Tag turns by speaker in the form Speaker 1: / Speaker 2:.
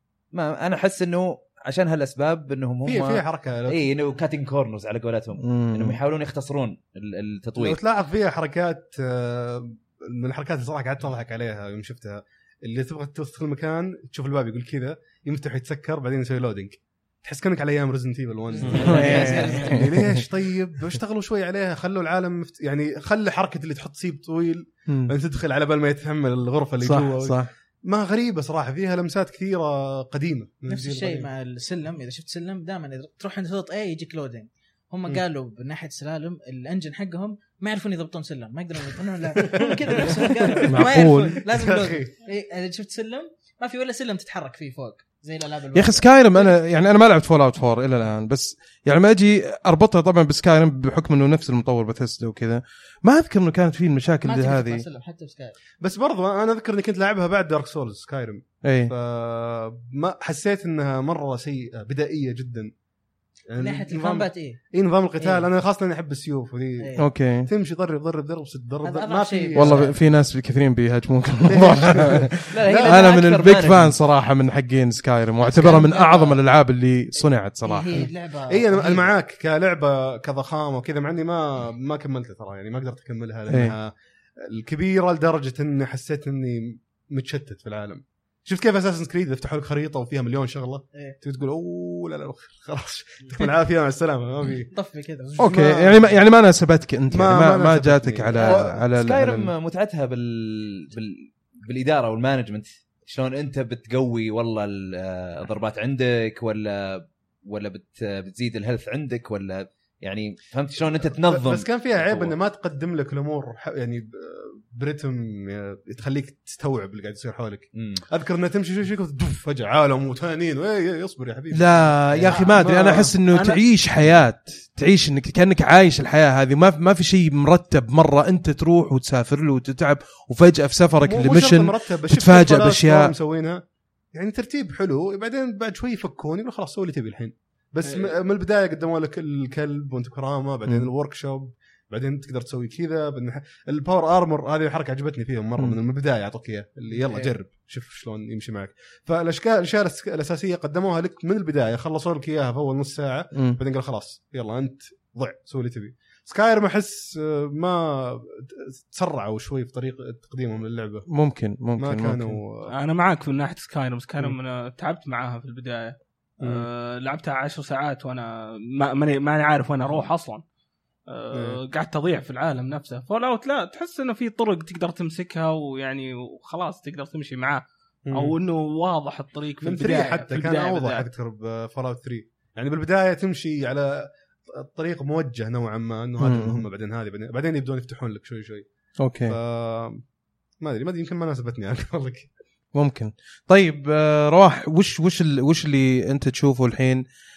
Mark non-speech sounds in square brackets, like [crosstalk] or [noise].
Speaker 1: ما انا احس انه عشان هالاسباب انهم هم إيه.
Speaker 2: في في حركه لو,
Speaker 1: اي انه كاتين كورنرز على قولتهم
Speaker 3: مم.
Speaker 1: انهم يحاولون يختصرون ال-
Speaker 2: لو
Speaker 1: التطوير
Speaker 2: تلاحظ فيها حركات آه، من الحركات اللي صراحه قعدت اضحك عليها يوم شفتها اللي تبغى تدخل المكان تشوف الباب يقول كذا يمفتح يتسكر بعدين يسوي لودنج تحس كانك على ايام ريزنت ايفل 1 يعني
Speaker 3: [laughs] إيه.
Speaker 2: [laughs] ليش طيب اشتغلوا شوي عليها خلوا العالم مفت... يعني خلي حركه اللي تحط سيب طويل بعدين تدخل على بال ما يتحمل الغرفه اللي
Speaker 3: صح
Speaker 2: جوا
Speaker 3: صح
Speaker 2: ما غريبه صراحه فيها لمسات كثيره قديمه من
Speaker 4: نفس
Speaker 2: الجيل
Speaker 4: الشيء
Speaker 2: القديم.
Speaker 4: مع السلم اذا شفت سلم دائما اذا تروح عند خطوه اي يجيك لودنج
Speaker 2: مم.
Speaker 4: هم قالوا من ناحيه سلالم الانجن حقهم ما يعرفون يضبطون سلم ما يقدرون يضبطون لا هم كذا نفسهم قالوا ما
Speaker 3: معقول.
Speaker 4: يعرفون
Speaker 2: [laughs]
Speaker 4: لازم
Speaker 2: يا
Speaker 4: لودنج
Speaker 2: اخي
Speaker 4: إيه، اذا شفت سلم ما في ولا سلم تتحرك فيه فوق زي الالعاب
Speaker 3: يا اخي سكايرم انا يعني انا ما لعبت فول اوت 4 الى الان بس يعني ما اجي اربطها طبعا بسكايرم بحكم انه نفس المطور بثيسدا وكذا ما اذكر انه كانت فيه المشاكل
Speaker 4: ما
Speaker 3: دي
Speaker 4: تقدر تطلع
Speaker 3: هذه
Speaker 4: سلم حتى بسكاي
Speaker 2: بس برضو انا اذكر اني كنت لاعبها بعد دارك سولز سكايرم
Speaker 3: اي
Speaker 2: فما حسيت انها مره سيئه بدائيه جدا يعني
Speaker 4: من ناحيه
Speaker 2: نظام-
Speaker 4: الكومبات ايه
Speaker 2: اي نظام القتال
Speaker 4: إيه.
Speaker 2: انا خاصه اني احب السيوف وذي
Speaker 4: إيه.
Speaker 2: [laughs]
Speaker 3: اوكي
Speaker 2: تمشي ضرب ضرب ضرب ست ضرب
Speaker 4: هذا
Speaker 2: ضرب
Speaker 4: أضعف
Speaker 2: ما في
Speaker 4: شيء.
Speaker 3: والله في ناس كثيرين [laughs] بيهاجمونك الموضوع
Speaker 1: لا هي لأنها
Speaker 3: انا من
Speaker 1: أكثر
Speaker 3: البيج
Speaker 1: مانجمنت.
Speaker 3: فان صراحه من حقين سكايرم واعتبرها من اعظم الالعاب اللي صنعت صراحه
Speaker 4: هي لعبه
Speaker 2: اي انا
Speaker 4: رهيبة.
Speaker 2: إيه، أنا معاك كلعبه كضخامه وكذا مع اني ما ما كملتها ترى يعني ما قدرت اكملها لانها الكبيره لدرجه اني حسيت اني متشتت في العالم شفت كيف اساسن كريد يفتحوا لك خريطه وفيها مليون شغله
Speaker 4: إيه.
Speaker 2: تبي تقول اوه لا لا خلاص [laughs] يعطيكم العافيه مع السلامه ما في
Speaker 4: طفي كذا
Speaker 3: اوكي
Speaker 2: ما-
Speaker 3: يعني ما يعني ما ناسبتك انت
Speaker 2: ما-
Speaker 3: يعني ما,
Speaker 2: ما
Speaker 3: ما
Speaker 2: ناسبتني.
Speaker 3: جاتك على
Speaker 1: هو
Speaker 3: على ال- على ال-
Speaker 1: سكايرم متعتها بال... بال... بالاداره والمانجمنت شلون انت بتقوي والله ال- آه، الضربات عندك ولا ولا بت... بتزيد الهيلث عندك ولا يعني فهمت شلون انت تنظم
Speaker 2: بس كان فيها عيب
Speaker 1: القوة.
Speaker 2: انه ما تقدم لك الامور ح- يعني ب- برتم تخليك تستوعب اللي قاعد يصير حوالك
Speaker 1: مم.
Speaker 2: اذكر انه تمشي شوي شوي كنت دف فجاه عالم وتانين وإيه، اصبر يا حبيبي
Speaker 3: لا يا اخي ما ادري انا
Speaker 2: ما-
Speaker 3: احس انه
Speaker 2: أنا-
Speaker 3: تعيش حياه تعيش انك كانك عايش الحياه هذه ما ما في شيء مرتب مره انت تروح وتسافر له وتتعب وفجاه في سفرك
Speaker 2: مو-
Speaker 3: اللي
Speaker 2: مو شرط
Speaker 3: ميشن
Speaker 2: مرتب، شفت
Speaker 3: تتفاجأ
Speaker 2: الفلاس
Speaker 3: بأشياء.
Speaker 2: شلون مسوينها يعني ترتيب حلو بعدين بعد شوي يفكون يقول خلاص سوي اللي تبي الحين بس
Speaker 4: إيه.
Speaker 2: م- من البدايه قدموا لك الكلب وانت كرامه بعدين
Speaker 3: مم.
Speaker 2: الورك شوب بعدين تقدر تسوي كذا بعدين ح- الباور ارمر هذه حركه عجبتني فيهم مره
Speaker 3: مم.
Speaker 2: من البدايه اعطوك اياها اللي يلا
Speaker 4: إيه.
Speaker 2: جرب شوف شلون يمشي معك فالاشكال الاشياء الأس- الاساسيه قدموها لك من البدايه خلصوا لك اياها في اول نص ساعه
Speaker 3: مم.
Speaker 2: بعدين قال خلاص يلا انت ضع سوي اللي تبي سكاير احس آه، ما تسرعوا شوي في طريقه تقديمهم للعبه
Speaker 3: ممكن ممكن
Speaker 2: ما
Speaker 3: ممكن.
Speaker 2: كانوا
Speaker 5: انا معاك من ناحيه سكايرم سكايرم انا تعبت معاها في البدايه أه لعبتها عشر ساعات وانا ما- ماني ماني عارف وين اروح اصلا أه قعدت اضيع في العالم نفسه فول اوت لا تحس انه في طرق تقدر تمسكها ويعني وخلاص تقدر تمشي معاه او انه واضح الطريق في
Speaker 2: من 3
Speaker 5: البدايه
Speaker 2: حتى
Speaker 5: في
Speaker 2: كان
Speaker 5: البداية
Speaker 2: اوضح
Speaker 5: بالذات.
Speaker 2: اذكر بفول 3 يعني بالبدايه تمشي على الطريق موجه نوعا ما انه هذه
Speaker 3: مم.
Speaker 2: المهمه بعدين هذه بعدين بعدين يبدون يفتحون لك شوي شوي
Speaker 5: إيه.
Speaker 2: ف
Speaker 3: اوكي
Speaker 2: ما ادري ما ادري يمكن ما ناسبتني انا والله
Speaker 3: ممكن طيب آه، رواح وش وش ال- وش اللي انت تشوفه الحين